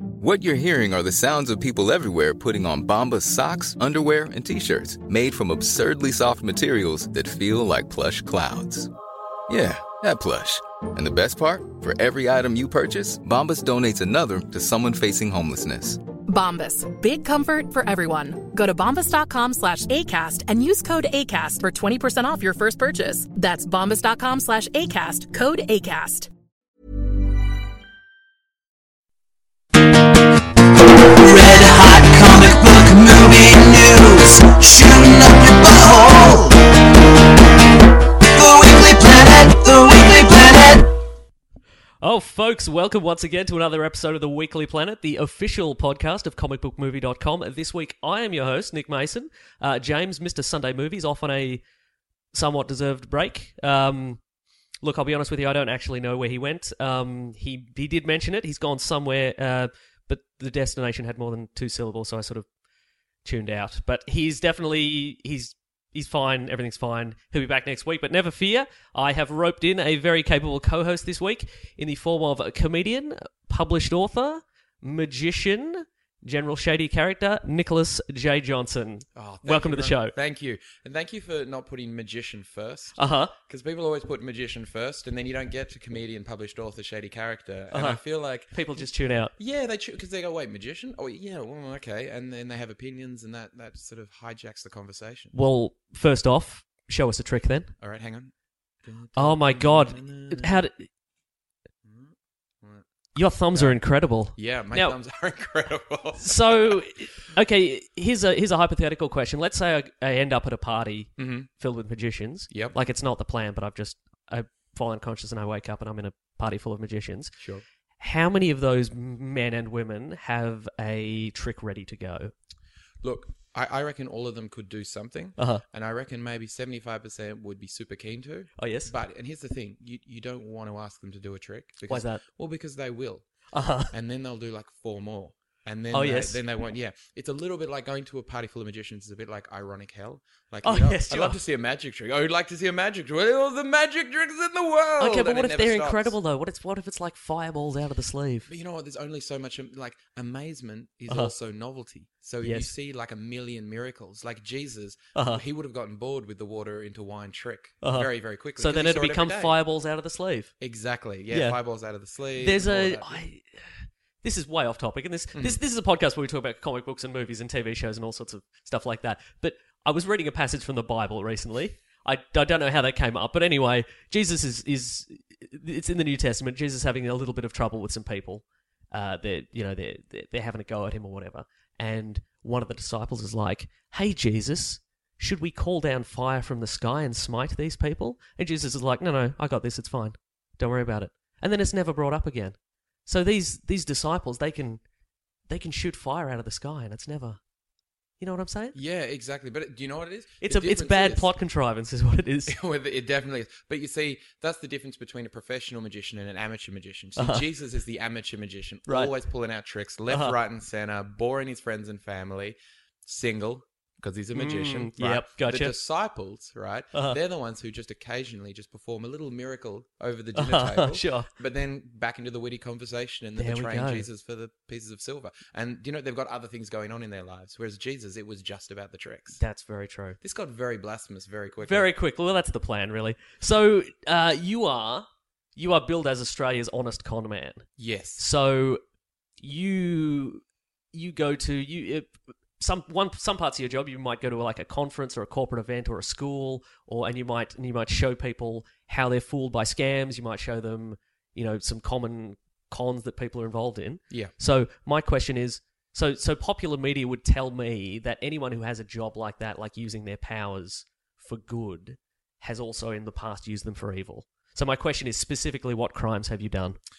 What you're hearing are the sounds of people everywhere putting on Bombas socks, underwear, and t-shirts made from absurdly soft materials that feel like plush clouds. Yeah, that plush. And the best part? For every item you purchase, Bombas donates another to someone facing homelessness. Bombas. Big comfort for everyone. Go to bombas.com slash ACAST and use code ACAST for 20% off your first purchase. That's bombas.com slash ACAST. Code ACAST. Red hot comic book movie news. Shooting up your butthole. The Weekly Planet. The Weekly Planet. Oh, folks, welcome once again to another episode of the Weekly Planet, the official podcast of comicbookmovie.com. This week, I am your host, Nick Mason. Uh, James, Mr. Sunday Movies, off on a somewhat deserved break. Um, look, I'll be honest with you, I don't actually know where he went. Um, he, he did mention it, he's gone somewhere, uh, but the destination had more than two syllables, so I sort of tuned out. But he's definitely he's he's fine. Everything's fine. He'll be back next week. But never fear, I have roped in a very capable co-host this week in the form of a comedian, published author, magician, general shady character Nicholas J Johnson. Oh, thank Welcome you to the very show. much. Thank you. And thank you for not putting magician first. Uh huh. Because people always put magician first, and then you don't get to comedian, published author, shady character. And Uh-huh. I feel like, People just tune out. yeah, they because they go, wait, magician? Oh, yeah, well, okay. And then they have opinions, and that, that sort of hijacks the conversation. Well, first off, show us a trick then. All right, hang on. Oh my god, how did your thumbs are incredible. Yeah, my Now- thumbs are incredible. So, okay, here's a here's a hypothetical question. Let's say I, I end up at a party hmm filled with magicians. Yep. Like it's not the plan, but I've just I fall unconscious and I wake up and I'm in a party full of magicians. Sure. How many of those men and women have a trick ready to go? Look, I, I reckon all of them could do something, Uh huh. and I reckon maybe 75% would be super keen to. Oh yes. But and here's the thing: you you don't want to ask them to do a trick. Because, Why's that? Well, because they will, Uh huh. and then they'll do like four more, and then Oh, they, yes. then they won't. Yeah, it's a little bit like going to a party full of magicians. It's a bit like ironic hell. Like, Oh, you know, yes, I'd you love are. to see a magic trick. I would like to see a magic trick. All the magic tricks in the world. Okay, but what and Oh, it if never they're stops. incredible though? What if what if it's like fireballs out of the sleeve? But you know what? There's only so much am- like amazement is Uh-huh. also novelty. So you Yes. see like a million miracles. Like Jesus, Uh-huh. he would have gotten bored with the water into wine trick Uh-huh. very very quickly. So 'cause then he it'd saw it become every day. fireballs out of the sleeve. Exactly. Yeah, Yeah. fireballs out of the sleeve. There's and a. all that. I, this is way off topic, and this Mm. this this is a podcast where we talk about comic books and movies and TV shows and all sorts of stuff like that. But I was reading a passage from the Bible recently. I, I don't know how that came up, but anyway, Jesus is is it's in the New Testament. Jesus is having a little bit of trouble with some people. Uh, they're you know they're, they're they're having a go at him or whatever. And one of the disciples is like, "Hey Jesus, should we call down fire from the sky and smite these people?" And Jesus is like, "No, no, I got this. It's fine. Don't worry about it." And then it's never brought up again. So these these disciples they can they can shoot fire out of the sky and it's never you know what I'm saying? yeah, exactly. But it- do you know what it is? It's The a it's difference bad is- plot contrivance is what it is. Well, it definitely is. But you see, that's the difference between a professional magician and an amateur magician. So Uh-huh. Jesus is the amateur magician, Right. always pulling out tricks left, Uh-huh. right, and center, boring his friends and family, single because he's a magician. Mm, right? yep, gotcha. The disciples, right? Uh-huh. They're the ones who just occasionally just perform a little miracle over the dinner Uh-huh, table. sure. But then back into the witty conversation and the There we betraying go. Jesus for the pieces of silver. And you know they've got other things going on in their lives. Whereas Jesus, it was just about the tricks. That's very true. this got very blasphemous very quickly. Very quick. Well, that's the plan really. So uh, you are you are billed as Australia's honest con man. yes. So you you go to you it, some one some parts of your job you might go to like a conference or a corporate event or a school or and you might and you might show people how they're fooled by scams. You might show them you know some common cons that people are involved in. Yeah. So my question is, So so popular media would tell me that anyone who has a job like that, like using their powers for good, has also in the past used them for evil. So my question is specifically, what crimes have you done?